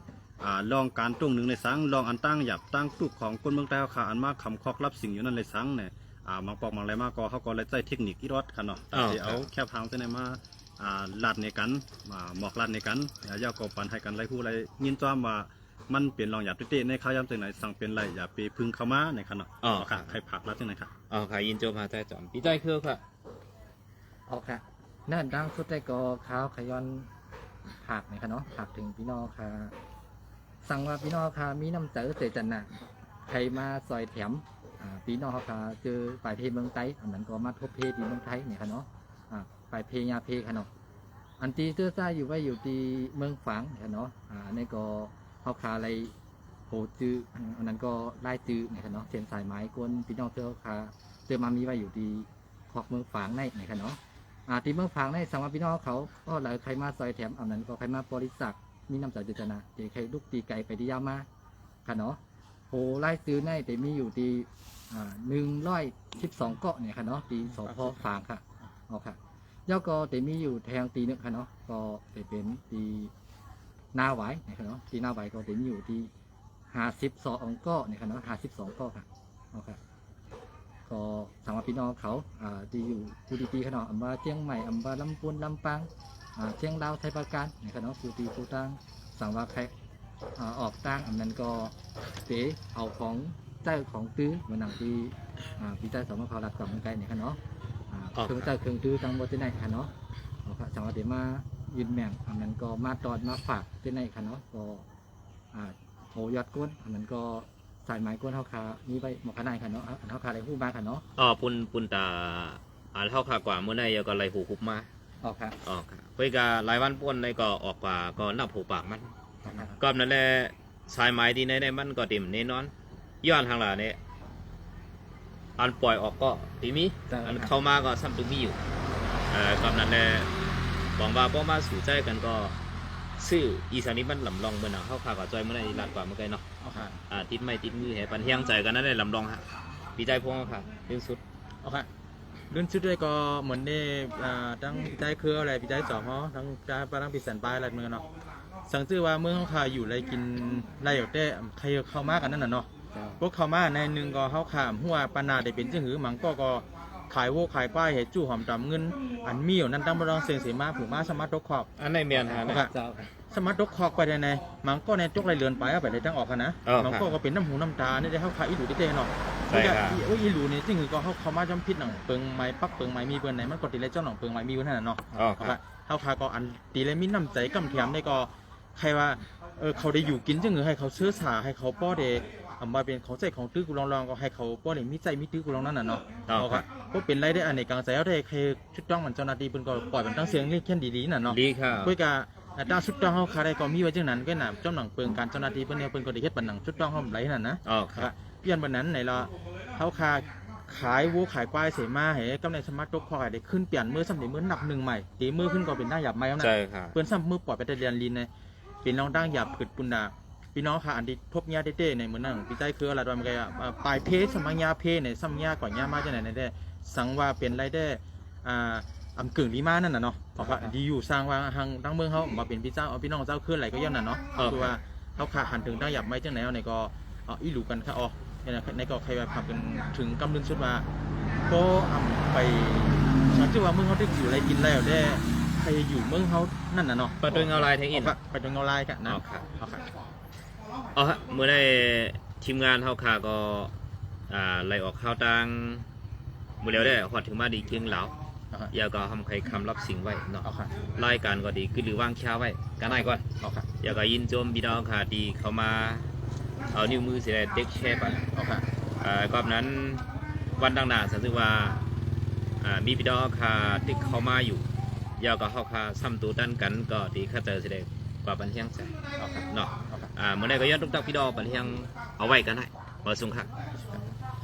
อ่าลองการตรงหนึ่งในสังลองอันตั้งหยับตั้งตุกของคนเมืองใต้เขาอันมากคำคอกรับสิ่งอยู่นั่นในสังเนี่ยอ่าบางปอกบางอะไรมากก็เขาก็เลยใจเทคนิคอีรอดคันเนาะอ๋อที่เอาแค่พังเส้นมาอ่าลัดในกันมาหมอกลัดในกันอย่าเย้าก็ปันให้กันไรคู่ไรยินจ้อมว่า มันเปลี่ยนลองหยับเตี้ยๆในข้าวยำจังไหนสั่งเป็นไรอย่าไปพึ่งเข้ามาในคันเนาะอ๋อค่ะใครผลักแล้วจังไหนค่ะอ๋อค่ะยินโจมหาใจจอมพี่ใจคือค่ะออกค่ะเนื่องดังสุดได้ก็ข้าวขย้อนผักนะครับเนาะผักถึงพี่น้องค่ะสั่งว่าพี่น้องค่ะมีน้ำเต๋อเสจันน่ะใครมาซอยแถมอ่าพี่น้องค่ะเจอฝ่ายเพเมืองไต้อันนั้นก็มาทบเพที่เมืองไทยเนี่ยค่ะเนาะอ่าฝ่ายเพยาเพค่ะเนาะอันตีเตื้อซ่าอยู่ไว้อยู่ที่เมืองฝางเนี่ยค่ะเนาะอ่าอันนี้ก็ เขาคาอะไรโหจื้ออันนั้นก็ไล่จื้อเนี่ยค่ะเนาะเส้นสายไม้กวนพี่น้องเตื้อค่ะเจอมามีไว้อยู่ที่ขอกเมืองฝางในเนี่ยค่ะเนาะอาที่เมืองฝางในสังวาพี่น้องเขาก็หลายใครมาซอยแถมอันนั้นก็ใครมาบริษัทมีน้ำใจเจตนาเดี๋ยวใครลูกตีไก่ไปที่ยามาค่ะเนาะโหไล่ซื้อในแต่มีอยู่ที่อ่าหนึ่งร้อยสิบสองเกาะเนี่ยค่ะเนาะตีสพฝางค่ะเอาค่ะย่อก็แต่มีอยู่แทงตีหนึงค่ะเนาะก็แต่เป็นตี หน้าไหวเนี่ยค่ะเนาะตีหน้าไหวก็แต่มีอยู่ที่ห้าสิบสองเกาะเนี่ยค่ะเนาะห้าสิบสองเกาะค่ะเอาค่ะก็สามารถพี่น้องเขาอ่าที่อยู่ผู้ดีๆขนาดอำว่าเชียงใหม่อำว่าลำพูนลำปางอ่าเชียงราวไทยประการนะครับเนาะผู้ดีผู้ตั้งสั่งว่าใครอ่าออกตั้งอันนั้นก็เตะเอาของเจ้าของตื้อเหมือนหนังที่อ่าพี่เจ้าสมภารักกับมันไกลเนี่ยครับเนาะอ่าอ๋อเครื่องเจ้าเครื่องตื้อตั้งบนที่ไหนครับเนาะเอาครับสามารถเดี๋ยวมา ยืนแม่งอันนั้นก็มาตอนมาฝากที่ไหนครับเนาะก็อ่าโหยอดก้นอันนั้นก็สายไม้ก้นเท่าคามีไปหมอกขนาดค่ะเนาะอันเท่าคาอะไรผู้บ้านค่ะเนาะอ๋อปุนปุนตาอ่าเท่าค่ะกว่าเมื่อไหร่ก็ไรหูคุบมาออกค่ะอ๋อค่ะเพื่อก็หลายวันป่นในก็ออกกว่าก็นับหูปากมันออกค่ะก็นั่นแหละสายไม้ที่ในในมันก็เต็มแน่นอนย้อนทางหลังเนี่ยอันปล่อยออกก็ตีมีอันเข้ามาก็ซ้ำตึงมีอยู่เอ่อกับนั้นแหละ หวังว่าพ่อมาสู่ใจกันก็ซื้ออีสานนี้มันลำลองเมื่อหนังเข้าขากับจอยเมื่อไหร่ลานกว่าเมื่อไงเนาะเอาค่ะอ่าติดไม่ติดมือให้ปันเฮียงใจกันนั่นแหละลำลองฮะดีใจพวงค่ะเรื่องสุดเอาค่ะเรื่องชุดด้วยก็เหมือนได้อ่าทั้งพี่ใจเครืออะไรพี่ใจสองฮอทั้งใจปาทั้งปีสันปลายอะไรเมืองเนาะสังชื่อว่าเมืองเขาขายอยู่ไรกินไรอยู่ได้ใครเข้ามากันนั่นน่ะเนาะเจ้าพวกเขามาในหนึ่งก็เขาขามหัวปานาได้เป็นจื้อหือหมังก็ก็ ขายโวขายป้ายเห็ดจู่หอมดำเงิน อันมีอยู่นั่นตั้งบรองเสียงเสียมาผูมาสมัครดกขอบอันในเมียนฮะเอานะค่ะเจ้าค่ะสมัครดกขอบไปได้ในหมังก็ในจกไรเลือนไปเอาไปได้ตั้งออกค่ะนะเออหมังก็ครับก็เป็นน้ำหูน้ำตานี่ได้เขาขายอีหลูได้เต้เนาะใช่ครับโอ้ยอีหลูนี่จริงคือก็เขาเขามาจำพิษหนังเปิงไม้ปักเปิงไม้มีเปิงไหนมันก็ตีเลยเจ้าหนังเปิงไม้มีเปิงนั่นนะเนาะอ๋อเอาครัค่ะบเขาขาก็อันตีเลยมีน้ำใจกำแถมได้ก็ใครว่าเออเขาได้อยู่กินจึงคือให้เขาเชื้อสาให้เขาป้อเด อำมาเป็นเขาใจของตื้อกูลองลองก็ให้เขาป้อเดมีใจมีตื้อกูลองนั่นน่ะเนาะอ๋อเอาครัค่ะบก็เป็นไรได้อันในกลางใจเอาได้ใครชุดต้องมันเจ้าหน้าที่เพิ่นก็ปล่อยมันตั้งเสียงเรียกแค่ดีๆน่ะเนาะดีค่ะคุยกับอัตราชุดต้องเขาขาได้ก็มีไว้จังนั้นก็น่ะเจ้าหนังเปิงการเจ้าหน้าที่เพิ่นเนี่ยเพิ่นก็ได้เฮ็ดบันหนังชุดต้องเขาไหลนั่นนะอ๋อคครัรับบเปลี่ยนวันนั้นไหนละเขาคาขายวัวขายควายเสมาให้กำในสมาร์ทตกคอยได้ขึ้นเปลี่ยนมือสำเร็จมือนับหนึ่งใหม่ตีมือขึ้นก็เป็นได้หยับไม้แล้วนะใช่ค่ะเปิ้นซ้ำมือปล่อยไปแต่เรียนลินในเป็นน้องดั้งหยับขึ้นปุนดา พี่น้องค่ะอันที่ทบญาเต้ๆในมือนนั่งพี่ใจคืออะไรดอยมันก็อะปลายเพศสมังยาเพศในซ้ำยาก่อนยามาจังไหนในได้สังว่าเป็นไรได้อ่าอำกึ่งลีมานั่นน่ะเนาะเพราะว่าดีอยู่สร้างว่าทางดั้งเมืองเขามาเป็นพี่เจ้าเอาพี่น้องเจ้าขึ้นไหลก็ย้อนน่ะเนาะคือว่าเขาขาหันถึงดั้งหยับไม้จังไหนเอาในก็เอาอีหลูกันค่ะอ๋อเนี่ยนะในก็ใครแบบขับกันถึงกำลึงสุดว่าก็เอาไปฉันจะว่าเมืองเขาได้อยู่อะไรกินแล้วได้ใครอยู่เมืองเขานั่นน่ะเนาะไปด้วยเงาลายแทงอินเอาค่ะไปตรงเงาลายกันนะอ๋อครับเอาค่ะ อ๋อฮะเมื่อได้ทีมงานเฮาค่ะก็ อ่าไล่ออกข้าวตังมื่อแล้วได้หอดถึงมาดีเกียงเหลาเอาค่ะ อยาก็ทำใครคำรับสิ่งไว้เนาะเอาค่ะรายการก็ดีคือหรือว่างเช้าไว้กันได้ก่อนเอาค่ะอยากก็ยินโจมพี่น้องค่ะดีเขามา เอานิ้วมือเสียเด็กแชร์ไป เอาค่ะ อ่าก็นั้นวันดังหนาสันสึกว่าอ่ามีพี่น้องค่ะที่เขามาอยู่อยากก็เขาค่ะซ้ำตัวดันกันก็ดีเข้าใจเสียกว่าบันเทิงแสเอาค่ะเนาะเอ่าเมื่อใดก็ย้อนทุกตักพี่ดองบันเทิงเอาไว้กันได้มาส่งค่ะ